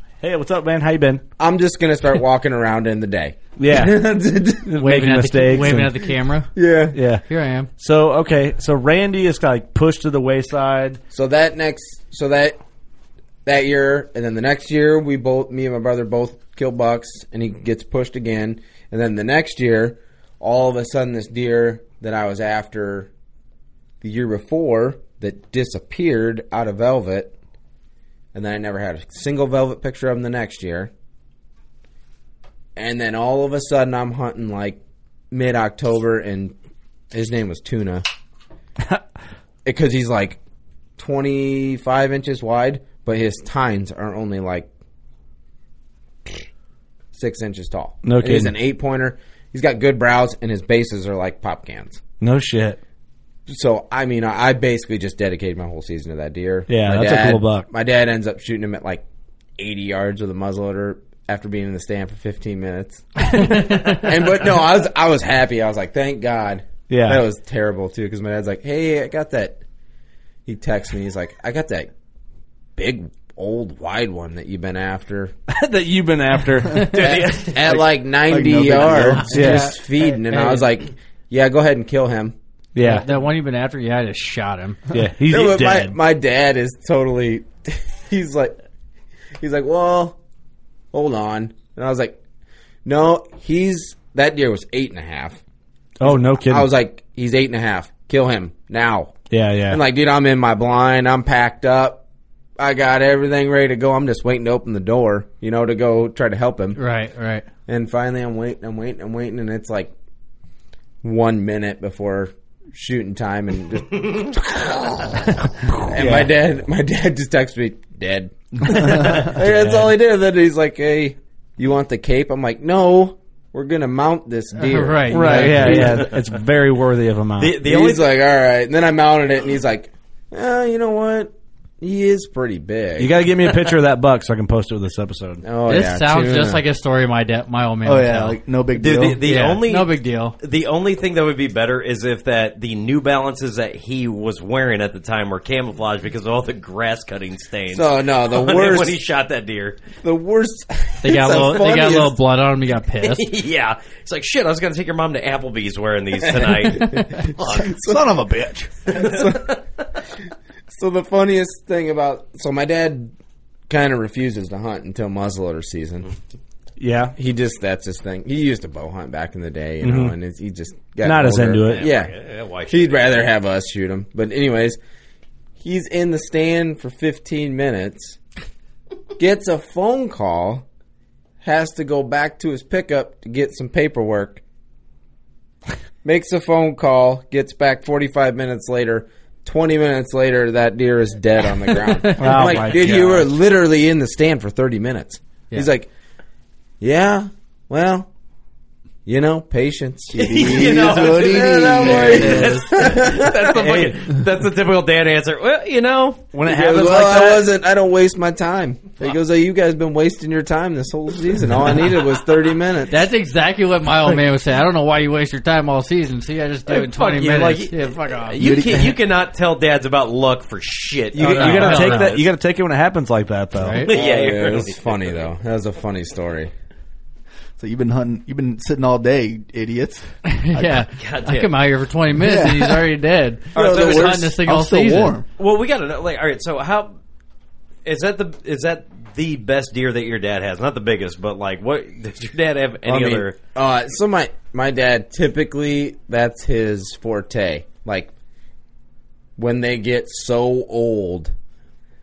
Hey, what's up, man? How you been? I'm just gonna start walking around in the day. Yeah. Waving Making at the mistakes waving and- at the camera. yeah. yeah. Here I am. So okay. So Randy is like pushed to the wayside. So that next, so that that year, and then the next year, we both, me and my brother, both kill bucks, and he gets pushed again. And then the next year, all of a sudden, this deer that I was after the year before that disappeared out of velvet, and then I never had a single velvet picture of him the next year. and then all of a sudden I'm hunting like mid October, and his name was Tuna because he's like 25 inches wide, but his tines are only like six inches tall. No He's kidding. an eight pointer. He's got good brows, and his bases are like pop cans. No shit. So I mean, I I basically just dedicated my whole season to that deer. Yeah, My that's a dad- cool buck. My dad ends up shooting him at like 80 yards with a muzzleloader after being in the stand for 15 minutes. and but no, I was I was happy. I was like, thank God. Yeah. that was terrible too because my dad's like, hey, I got that. He texts me. He's like, I got that big old wide one that you've been after that you've been after. at, at like 90 no big deal. yards Yeah. just feeding and I was like yeah go ahead and kill him yeah. That one you've been after, yeah, I just shot him. yeah. He's No, but dead. My, my dad is totally. He's like, he's like, well, hold on, and I was like, no, he's that deer was eight and a half. oh, no kidding. I was like, he's eight and a half. Kill him now. yeah, yeah. And like, dude, I'm in my blind. I'm packed up. I got everything ready to go. I'm just waiting to open the door, you know, to go try to help him. Right, right. And finally, I'm waiting, I'm waiting, I'm waiting, and it's like one minute before shooting time, and just and my dad, my dad just texts me dead. That's all he did. And then he's like, "Hey, you want the cape?" I'm like, "No, we're gonna mount this deer." Right, right. exactly. Yeah, yeah. It's very worthy of a mount. The, the he's only like, "All right." And then I mounted it, and he's like, uh, "You know what? He is pretty big." you got to give me a picture of that buck so I can post it with this episode. oh, this yeah, sounds tuna. just like a story my dad, my old man. Oh would yeah, tell. like no big Dude, deal. the, the Yeah, only no big deal. The only thing that would be better is if that the New Balances that he was wearing at the time were camouflage because of all the grass cutting stains. So no, the on it when worst, he shot that deer. the worst. They got it's the little, they got funniest- little blood on him. He got pissed. yeah, it's like shit. I was gonna take your mom to Applebee's wearing these tonight. Fuck. Son of a bitch. So the funniest thing about so my dad kind of refuses to hunt until muzzleloader season. Mm-hmm. Yeah. He just that's his thing. He used to bow hunt back in the day, you know, and it's, he just got Mm-hmm. Not as older. into it. Yeah, Yeah, why should he'd rather have us shoot him. But anyways, he's in the stand for 15 minutes, gets a phone call, has to go back to his pickup to get some paperwork. Makes a phone call, gets back 45 minutes later. 20 minutes later, that deer is dead on the ground. I'm like, Oh my dude, you were literally in the stand for 30 minutes. He's like, yeah, well, you know, patience. you know, what he yeah, that needs. way. That's, that's the fucking, that's the typical dad answer. Well, you know, When it He goes, happens well, like I that. wasn't. I don't waste my time. He goes, oh, you guys been wasting your time this whole season. All I needed was thirty minutes. That's exactly what my old man would say. I don't know why you waste your time all season. See, I just do it in Hey, fuck twenty you, minutes. like- yeah, fuck off. you can, you cannot tell dads about luck for shit. you, Oh, you got no. to Hell take no. that. You got to take it when it happens like that, though. Right? yeah, Oh, you're yeah, it really- was funny though. That was a funny story. So you've been hunting. You've been sitting all day, idiots. yeah, God I damn. come out here for twenty minutes and he's already dead. All right, I've been so the hunting worst- this thing I'm all still season. warm. Well, we got to know. Like, all right, so how is that the is that the best deer that your dad has? Not the biggest, but like, what did your dad have any I mean, other? Uh, so my my dad typically that's his forte. Like when they get so old